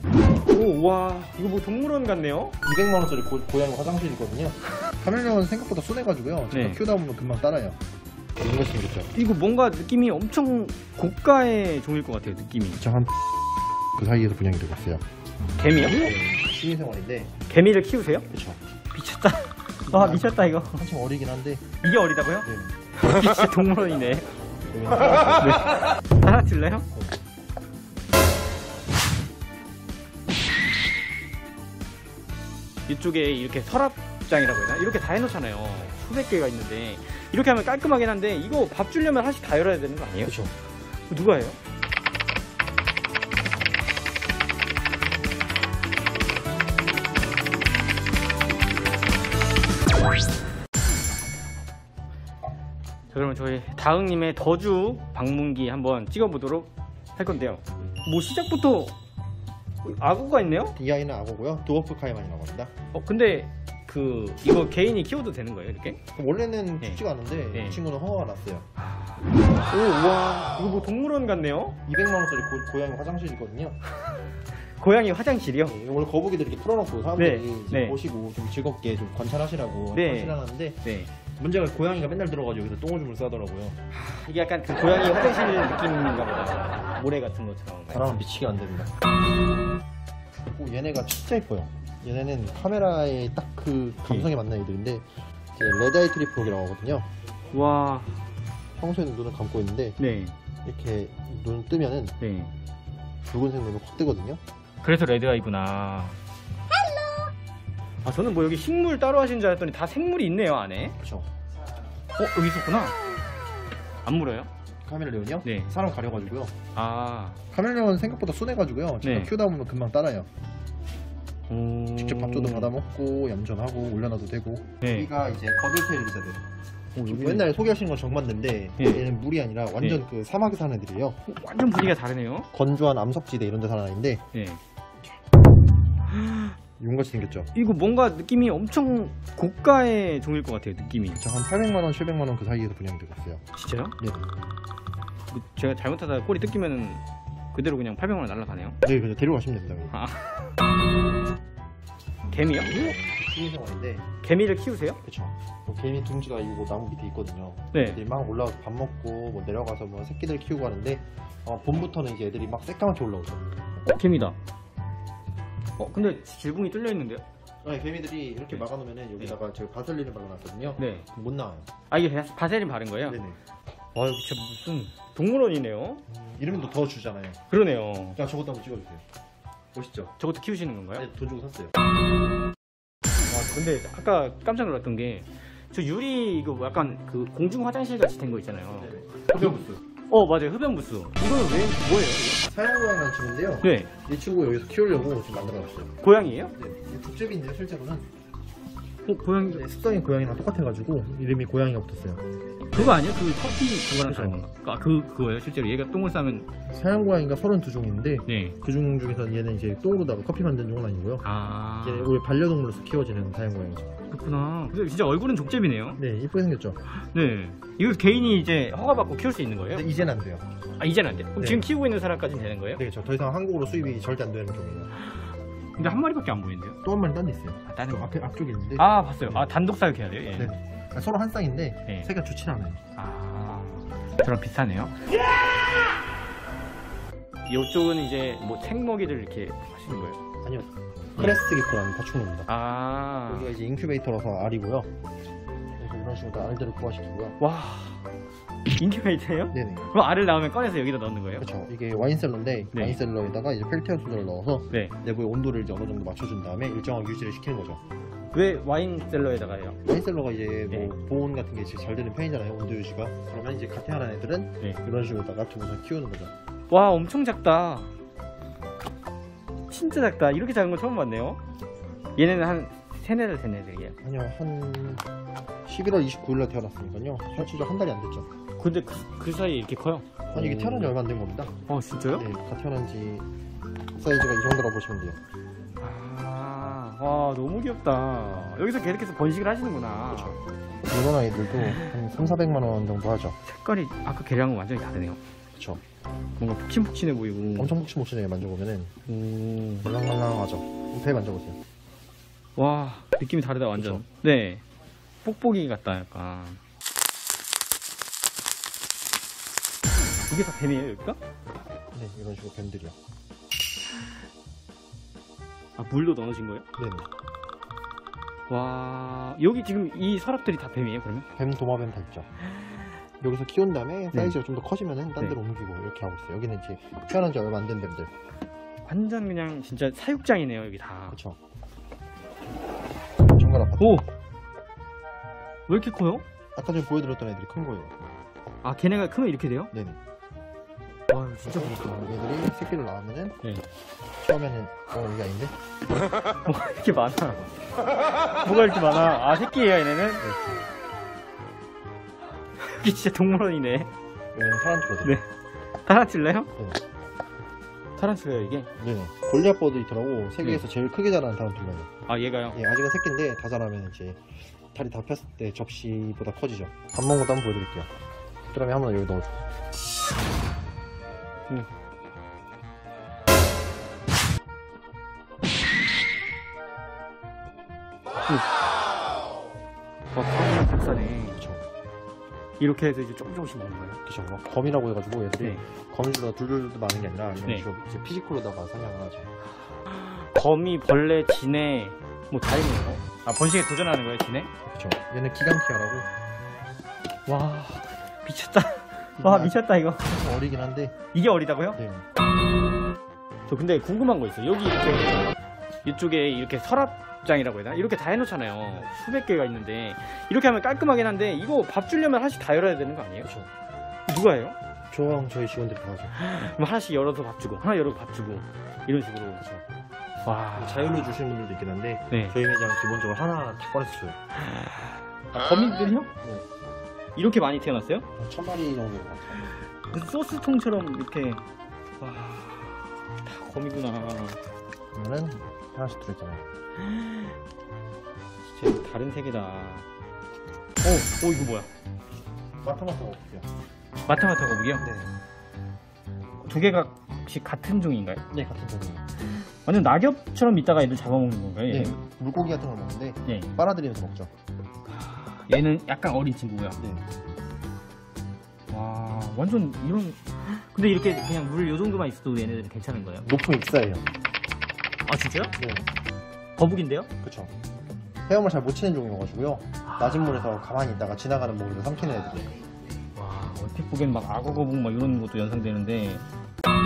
오, 와, 이거 뭐 동물원 같네요? 200만 원짜리 고, 고양이 화장실이거든요. 카멜레온 생각보다 순해가지고요. 제가 네. 키우다 보면 금방 따라요. 이런 거 생겼죠. 이거 뭔가 느낌이 엄청 고가의 종일 것 같아요, 느낌이. 저한그 사이에서 분양이 되고 있어요. 개미요? 시민생활인데, 개미를 키우세요? 그렇죠. 미쳤다. 와, 미쳤다, 이거. 한참 어리긴 한데, 이게 어리다고요? 네. 이게 진짜 동물원이네. 네. 하나 줄래요? 이쪽에 이렇게 서랍장이라고 해야 되나? 이렇게 다 해놓잖아요. 수백 개가 있는데 이렇게 하면 깔끔하긴 한데 이거 밥 주려면 하나씩 다 열어야 되는 거 아니에요? 그렇죠. 누가 해요? 자 그러면 저희 다흥님의 더주 방문기 한번 찍어보도록 할 건데요. 뭐 시작부터 악어가 있네요? 이 아이는 악어고요. 도어프 카이만이라고 합니다. 어 근데 그 이거 개인이 키워도 되는 거예요 이렇게? 원래는 네. 춥지가 않은데, 네. 이 친구는 허가가 났어요. 오 우와 이거 뭐 동물원 같네요? 200만 원짜리 고, 고양이 화장실이거든요. 고양이 화장실이요? 네, 원래 거북이들 이렇게 풀어놓고 사람들이 네, 이제 네. 보시고 좀 즐겁게 좀 관찰하시라고 네. 설치해놨는데 네. 문제가 고양이가 맨날 들어가지고 여기서 똥오줌을 싸더라고요. 이게 약간 그 고양이 화장실 느낌인가 보다. 모래 같은 것처럼. 바람은 미치게 안 됩니다. 그리고 얘네가 진짜 이뻐요. 얘네는 카메라에 딱 그 감성에 맞는 애들인데 레드아이 트리프록이라고 하거든요. 와, 평소에는 눈을 감고 있는데 네, 이렇게 눈 뜨면은 네. 붉은색 눈이 확 뜨거든요. 그래서 레드아이구나. 아, 저는 뭐 여기 식물 따로 하신 줄 알았더니 다 생물이 있네요, 안에. 그렇죠. 어, 여기 있었구나. 안 물어요? 카멜레온이요? 네. 사람 가려가지고요. 아, 카멜레온 생각보다 순해가지고요. 제가 네. 키우다 보면 금방 따라요. 오. 직접 밥줘도 받아 먹고 얌전하고 올려놔도 되고. 네. 여기가 이제 거들테일 리자들. 오, 여기 옛날에 소개하신 건 정반대인데 네. 얘는 물이 아니라 완전 그 사막에 사는 애들이에요. 완전 분위기가 다르네요. 건조한 암석지대 이런 데 사는 애인데 네. 용같이 생겼죠. 이거 뭔가 느낌이 엄청 고가의 종일 것 같아요, 느낌이. 저한 800만 원, 700만 원 그 사이에서 분양되고 있어요. 진짜요? 네. 그 제가 잘못하다가 꼬리 뜯기면은 그대로 그냥 800만 원 날라가네요. 네, 그냥 데려가시면 됩니다. 아. 개미요? 시민생활인데 개미를 키우세요? 그쵸. 뭐 개미 둥지가 이거 나무 밑에 있거든요. 네. 애들이 막 올라와서 밥 먹고 뭐 내려가서 뭐 새끼들 키우고 하는데 어, 봄부터는 이제 애들이 막 새까맣게 올라오죠. 어, 개미다. 어, 근데 질붕이 뚫려 있는데요? 네, 개미들이 이렇게 막아놓으면 여기다가 제가 바셀린을 발라놨거든요. 네. 못 나와요. 아, 이게 바- 바세린 바른 거예요? 네네. 와, 여기 진짜 무슨 동물원이네요? 이름도 더 주잖아요. 그러네요. 자, 저것도 한번 찍어주세요. 멋있죠? 저것도 키우시는 건가요? 네, 돈 주고 샀어요. 와, 근데 아까 깜짝 놀랐던 게, 저 유리 이거 약간 그 공중 화장실 같이 된 거 있잖아요. 흡연 부스. 어, 맞아요. 흡연 부스. 이거는 왜, 뭐예요? 이거? 사양고양이라는 친구인데요. 네. 이 친구 여기서 키우려고 지금 만들어놨어요. 고양이에요? 네, 족제비인데요, 실제로는. 어, 고양이. 네, 습성이 고양이랑 똑같아가지고 이름이 고양이가 붙었어요. 그거 아니에요? 그 커피 그거랑. 다른 거. 아, 그, 그거예요? 실제로 얘가 똥을 싸면, 사양 고양이가 32종인데 네. 그중 중에서 얘는 이제 똥으로다가 커피 만드는 종은 아니고요. 아. 이제 원래 반려동물로서 키워지는 사양 고양이죠. 그렇구나. 근데 진짜 얼굴은 족제비네요. 네, 이쁘게 생겼죠. 네. 이거 개인이 이제 허가받고 키울 수 있는 거예요? 근데 이제는 안 돼요. 아, 이제는 안 돼. 그럼 네. 지금 키우고 있는 사람까지는 되는 거예요? 네, 그렇죠. 더 이상 한국으로 수입이 절대 안 되는 종이에요. 근데 한 마리밖에 안 보이는데요? 또 한 마리 딴 데 있어요. 아, 다른 저 거. 앞에 앞쪽에 있는데. 아, 봤어요. 아, 단독 사육해야 돼요? 예. 네. 아, 서로 한 쌍인데 네. 색깔 좋진 않아요. 아, 저랑 비슷하네요. 이쪽은 이제 뭐 책먹이들 이렇게 하시는 거예요? 아니요. 크레스트 기코라는 파충류입니다. 아, 여기가 이제 인큐베이터라서 알이고요. 그래서 이런 식으로 다 알들을 부화시키고요. 와. 인큐베이터예요? 네네. 그럼 알을 나오면 꺼내서 여기다 넣는 거예요? 그렇죠. 이게 와인셀러인데 네. 와인셀러에다가 이제 펠티어 수저를 넣어서 네. 내부의 온도를 이제 어느 정도 맞춰준 다음에 일정한 유지를 시키는 거죠. 왜 와인셀러에다가 해요? 와인셀러가 이제 네. 뭐 보온 같은 게 잘 되는 편이잖아요. 온도 유지가. 그러면 이제 갓 태어난 애들은 네. 이런 식으로다가 두고서 키우는 거죠. 와, 엄청 작다. 진짜 작다. 이렇게 작은 거 처음 봤네요. 얘네는 한 세네달 세네들이에요. 아니요, 한 11월 29일날 태어났으니까요. 실질적으로 한 달이 안 됐죠. 근데 그, 그 사이에 이렇게 커요? 아니 이게 태어난 지 얼마 안 된 겁니다. 어, 진짜요? 네, 갓 태어난 지 사이즈가 이 정도라고 보시면 돼요. 아, 와 너무 귀엽다. 여기서 계속해서 번식을 하시는구나. 이런 아이들도 한 3, 400만 원 정도 하죠. 색깔이 아까 걔랑은 완전히 다르네요. 그쵸. 뭔가 푹신푹신해 보이고. 엄청 푹신푹신하게 만져보면은 오. 말랑말랑하죠. 배 만져보세요. 와 느낌이 다르다 완전. 그쵸? 네. 뽁뽁이 같다 약간. 이게 다 뱀이에요 여기가? 네, 이런 식으로 뱀들이요. 아 물도 넣으신 거예요? 네네. 와 여기 지금 이 서랍들이 다 뱀이에요 그러면? 뱀, 도마뱀 다 있죠. 여기서 키운 다음에 사이즈가 좀 더 커지면은 딴 네. 데로 옮기고 이렇게 하고 있어요. 여기는 이제 태어난 지 얼마 안 된 뱀들. 완전 그냥 진짜 사육장이네요 여기 다. 그쵸. 정갈 아파트. 오. 왜 이렇게 커요? 아까 전에 보여드렸던 애들이 큰 거예요. 아 걔네가 크면 이렇게 돼요? 네네. 진짜 무섭다. 어, 얘들이 새끼를 낳으면은 네. 처음에는 어 이게 아닌데? 뭐가 이렇게 많아? 뭐가 이렇게 많아? 아 새끼예요 얘네는? 네. 이게 진짜 동물원이네. 여기는 타란툴라들. 네. 타란툴라요? 네. 타란툴라요 이게? 네네. 골리앗버드 있더라고. 세계에서 제일 크게 자라는 타란툴라예요. 아 얘가요? 예, 아직은 새끼인데 다 자라면 이제 다리 다 폈을 때 접시보다 커지죠. 밥 먹은 것도 한번 보여드릴게요. 그다음에 한번 여기 넣어줘. 응. 와 파우가 박사네. 그쵸. 이렇게 해서 이제 조금 조금씩 먹는 거예요? 그쵸. 막 거미라고 해가지고 얘들이 네. 거미보다 둘둘 많은 게 아니라 이런 네. 식으로 이제 피지컬로다가 사냥을 하죠. 거미, 벌레, 진해 뭐다 있는 거? 아 번식에 도전하는 거예요 진해? 그쵸. 얘는 기간티아라고 와 미쳤다. 와 미쳤다 이거. 좀 어리긴 한데 이게 어리다고요? 네. 저 근데 궁금한 거 있어요. 여기 이렇게 이쪽에 이렇게 서랍장이라고 해야 되나? 이렇게 다 해놓잖아요. 수백 개가 있는데 이렇게 하면 깔끔하긴 한데 이거 밥 주려면 하나씩 다 열어야 되는 거 아니에요? 그쵸. 누가 해요? 조항 저희 직원들이 다 하죠. 그럼 하나씩 열어서 밥 주고 하나 열어서 밥 주고 이런 식으로. 그쵸. 와. 자율로 주시는 분들도 있긴 한데 네. 저희 매장 기본적으로 하나 다 꺼내서 줘요. 아, 거미들이요? 네. 이렇게 많이 태어났어요? 한천 마리 정도 것 같아요. 그 소스통처럼 이렇게 와. 다 거미구나. 그러면은 하나씩 들어있잖아요. 진짜 다른 세계다. 어, 어 이거 뭐야? 마타마타 먹을게요. 마타마타 거북이요? 네. 두 개가 혹시 같은 종인가요? 네, 같은 종이에요. 완전 낙엽처럼 있다가 얘를 잡아먹는 건가요? 네. 얘는? 물고기 같은 걸 먹는데 네. 빨아들이면서 먹죠. 얘는 약간 어린 친구고요. 네. 와, 완전 이런. 근데 이렇게 그냥 물 요 정도만 있어도 얘네들은 괜찮은 거예요? 높은 익사예요. 아 진짜요? 네. 거북인데요? 그쵸. 헤엄을 잘 못 치는 종이어가지고요. 낮은 물에서 가만히 있다가 지나가는 먹이를 삼키는 애들이에요. 와, 얼핏 보기엔 막 악어 거북 막 이런 것도 연상되는데.